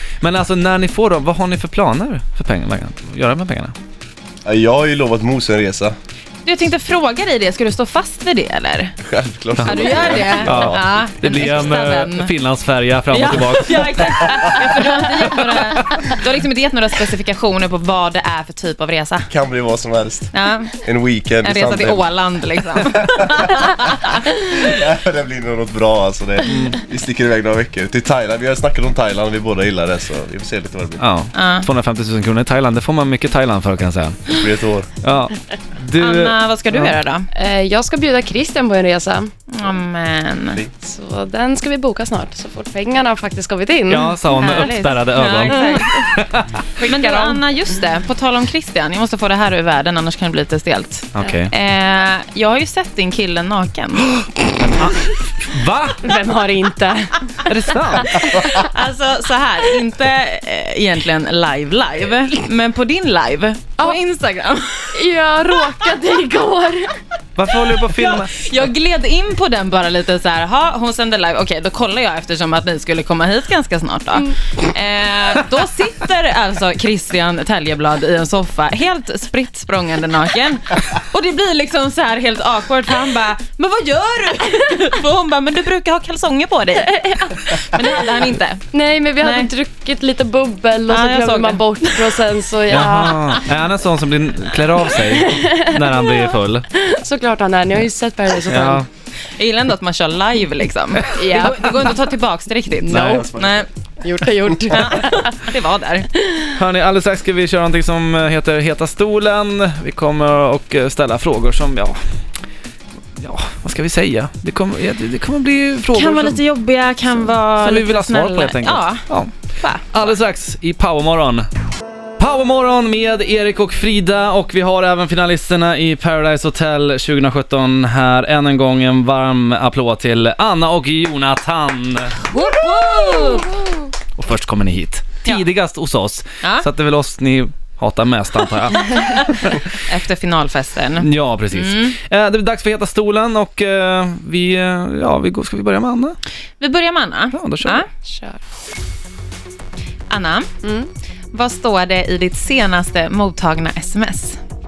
Men alltså när ni får dem, vad har ni för planer för pengarna? att Göra med pengarna? Jag har ju lovat Mos en resa. Du, jag tänkte fråga dig det. Ska du stå fast vid det eller? Självklart. Ja, du gör det? Ja. Det blir en eh, Finlandsfärja fram och tillbaka. Ja, exakt. Ja, för du, har inte gett några, du har liksom inte gett några specifikationer på vad det är för typ av resa. Kan bli vad som helst. Ja, En weekend en i resa till Sandhem. Åland liksom. det blir nog något bra alltså. Det, Mm. vi sticker iväg några veckor. Till Thailand. Vi har snackat om Thailand vi båda gillar det så vi får se lite vad det blir. Ja, Ja. 250 000 kronor i Thailand, det får man mycket Thailand för kan jag säga. Det blir ett år. Ja. Du, Anna, vad ska du göra då? Eh, Jag ska bjuda Christian på en resa. Amen. Så den ska vi boka snart, så fort pengarna har faktiskt kommit in. ja, sa hon med Härligt. uppspärrade ögon. Ja, exakt. Men du dem. Anna, just det, på tal om Christian, jag måste få det här ur världen annars kan det bli lite stelt. Okej. Eh, jag har ju sett din kille naken. Va? Vem har det inte? Är det sant? Alltså så här, inte eh, egentligen live live, men på din live på Instagram. Jag råkade igår. Varför håller du på att filma? Jag gled in på den bara lite så här, ha, hon sände live, okej då kollar jag eftersom att ni skulle komma hit ganska snart då. Eh, då sitter alltså Christian Täljeblad i en soffa, helt spritt språngande naken. Och det blir liksom så här helt awkward för han bara, men vad gör du? Och hon bara, men du brukar ha kalsonger på dig. Men det hade han inte. Nej, men vi hade Nej. druckit lite bubbel och Ja, så jag glömde såg man det. bort och sen så, ja. Jaha, är han en sån som blir, klär av sig när han blir full? Såklart han är, ni har ju sett Paradise Hotel. Ja. Jag gillar ändå att man kör live liksom. Det, Ja. går, det går inte att ta tillbaka det riktigt. Nej. Nej, Gjort är gjort. det var där. Hörni, alldeles strax ska vi köra någonting som heter Heta stolen. Vi kommer att ställa frågor som, ja, ja, vad ska vi säga? Det kommer, det kommer bli frågor Kan vara som, lite jobbiga, kan vara som vi lite vill ha svar på snälla. helt enkelt. Ja, Ja. va. Alldeles strax i Powermorgon. Powermorgon med Erik och Frida och vi har även finalisterna i Paradise Hotel 2017 här. Än en gång en varm applåd till Anna och Jonathan. Woop, woop. Och först kommer ni hit. Ja. Tidigast hos oss. Ja. Så att det är väl oss ni hatar mest antar jag. Efter finalfesten. Ja, precis. Mm. Eh, det är dags för Heta stolen och eh, vi, eh, ja, vi går, ska vi börja med Anna? Vi börjar med Anna. Ja, då kör vi. Kör. Anna, Mm. vad står det i ditt senaste mottagna sms?